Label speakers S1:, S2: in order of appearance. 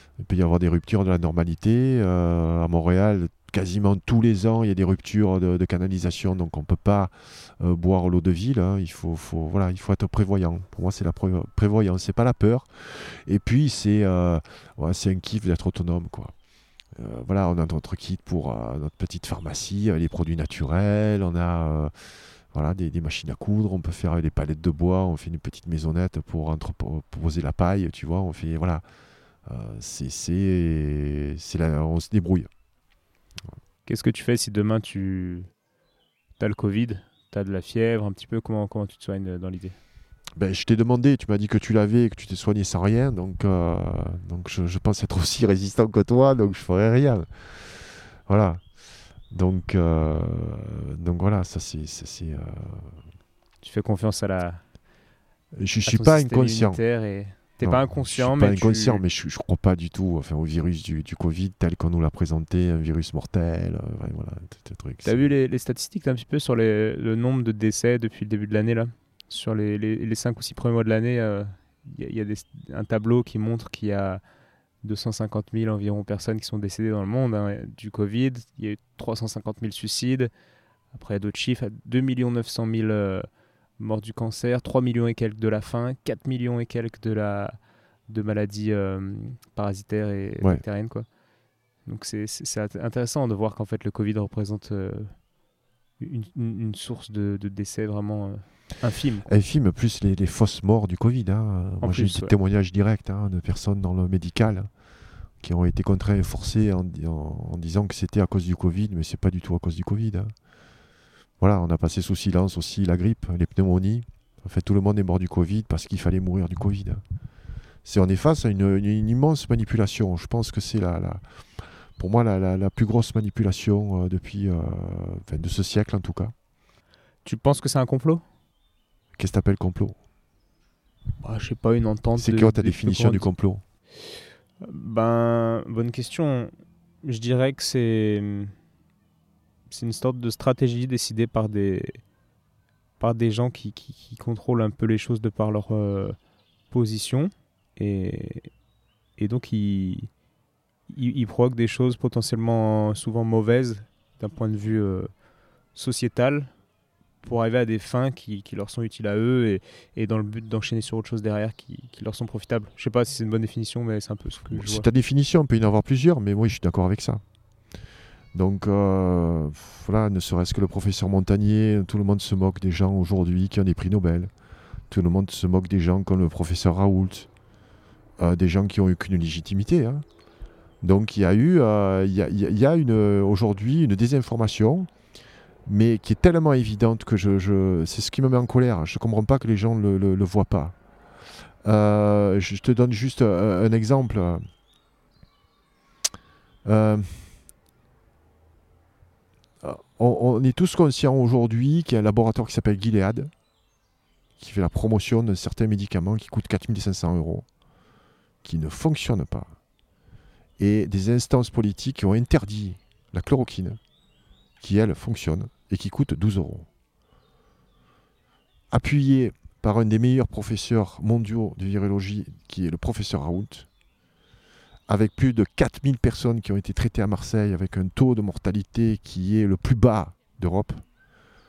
S1: il peut y avoir des ruptures de la normalité. à Montréal, quasiment tous les ans, il y a des ruptures de, canalisation, donc on ne peut pas euh, boire l'eau de ville. Hein. Il, faut, voilà, il faut être prévoyant. Pour moi, c'est la prévoyance, c'est pas la peur. Et puis, c'est euh, un kiff d'être autonome. Quoi. Euh, voilà, on a notre kit pour notre petite pharmacie, les produits naturels, on a voilà, des, machines à coudre, on peut faire des palettes de bois, on fait une petite maisonnette pour, poser la paille, tu vois, on fait, voilà, c'est, on se débrouille.
S2: Qu'est-ce que tu fais si demain tu as le Covid, tu as de la fièvre, un petit peu Comment, comment tu te soignes euh, dans l'idée?
S1: Ben, je t'ai demandé, tu m'as dit que tu l'avais et que tu t'es soigné sans rien, donc, euh, donc je, pense être aussi résistant que toi, donc je ferai rien. Voilà. Donc, euh, donc voilà, ça c'est.
S2: Tu fais confiance à la.
S1: Je ne suis pas inconscient.
S2: Et pas inconscient,
S1: je suis mais pas inconscient, mais je, ne crois pas du tout enfin, au virus du, du Covid tel qu'on nous l'a présenté, un virus mortel. Euh, voilà,
S2: Tu as vu les, les statistiques un petit peu sur les, le nombre de décès depuis le début de l'année là? Sur les, les, les 5 ou 6 premiers mois de l'année, il euh, y, a, un tableau qui montre qu'il y a 250 000 environ personnes qui sont décédées dans le monde hein, du Covid. Il y a eu 350 000 suicides. Après, d'autres chiffres, 2 900 000 mort du cancer, 3 millions et quelques de la faim, 4 millions et quelques de, la, de maladies euh, parasitaires et bactériennes. Quoi. Donc c'est intéressant de voir qu'en fait le Covid représente euh, une, une, source de, de, décès vraiment euh, infime.
S1: Infime, plus les, les, fausses morts du Covid. Hein. Moi j'ai eu des témoignages directs hein, de personnes dans le médical qui ont été contraints et forcés en, en, disant que c'était à cause du Covid, mais c'est pas du tout à cause du Covid. Hein. Voilà, on a passé sous silence aussi la grippe, les pneumonies. En fait, tout le monde est mort du Covid parce qu'il fallait mourir du Covid. C'est on est face à une, immense manipulation. Je pense que c'est la, pour moi la, plus grosse manipulation euh, depuis euh, de ce siècle en tout cas.
S2: Tu penses que c'est un complot?
S1: Qu'est-ce que tu appelles complot?
S2: Bah, Je sais pas, une entente.
S1: C'est quoi ta définition du complot?
S2: Ben, bonne question. Je dirais que c'est c'est une sorte de stratégie décidée par des, par des gens qui, qui, contrôlent un peu les choses de par leur euh, position. Et, et donc, ils, ils, provoquent des choses potentiellement souvent mauvaises d'un point de vue euh, sociétal pour arriver à des fins qui, qui, leur sont utiles à eux et, et dans le but d'enchaîner sur autre chose derrière qui, qui, leur sont profitables. Je sais pas si c'est une bonne définition, mais c'est un peu ce que je.
S1: C'est ta définition, on peut y en avoir plusieurs, mais moi je suis d'accord avec ça. Donc euh, voilà, ne serait-ce que le professeur Montagnier, tout le monde se moque des gens aujourd'hui qui ont des prix Nobel. Tout le monde se moque des gens comme le professeur Raoult, euh, des gens qui ont eu qu'une légitimité. Hein. Donc il y a eu, euh, y, a, une, aujourd'hui une désinformation, mais qui est tellement évidente que je, c'est ce qui me met en colère. Je ne comprends pas que les gens ne le, voient pas. je te donne juste un, un exemple. on, est tous conscients aujourd'hui qu'il y a un laboratoire qui s'appelle Gilead, qui fait la promotion de certains médicaments qui coûtent 4500 euros, qui ne fonctionnent pas. Et des instances politiques qui ont interdit la chloroquine, qui elle fonctionne et qui coûte 12 euros. Appuyé par un des meilleurs professeurs mondiaux de virologie, qui est le professeur Raoult, avec plus de 4000 personnes qui ont été traitées à Marseille, avec un taux de mortalité qui est le plus bas d'Europe.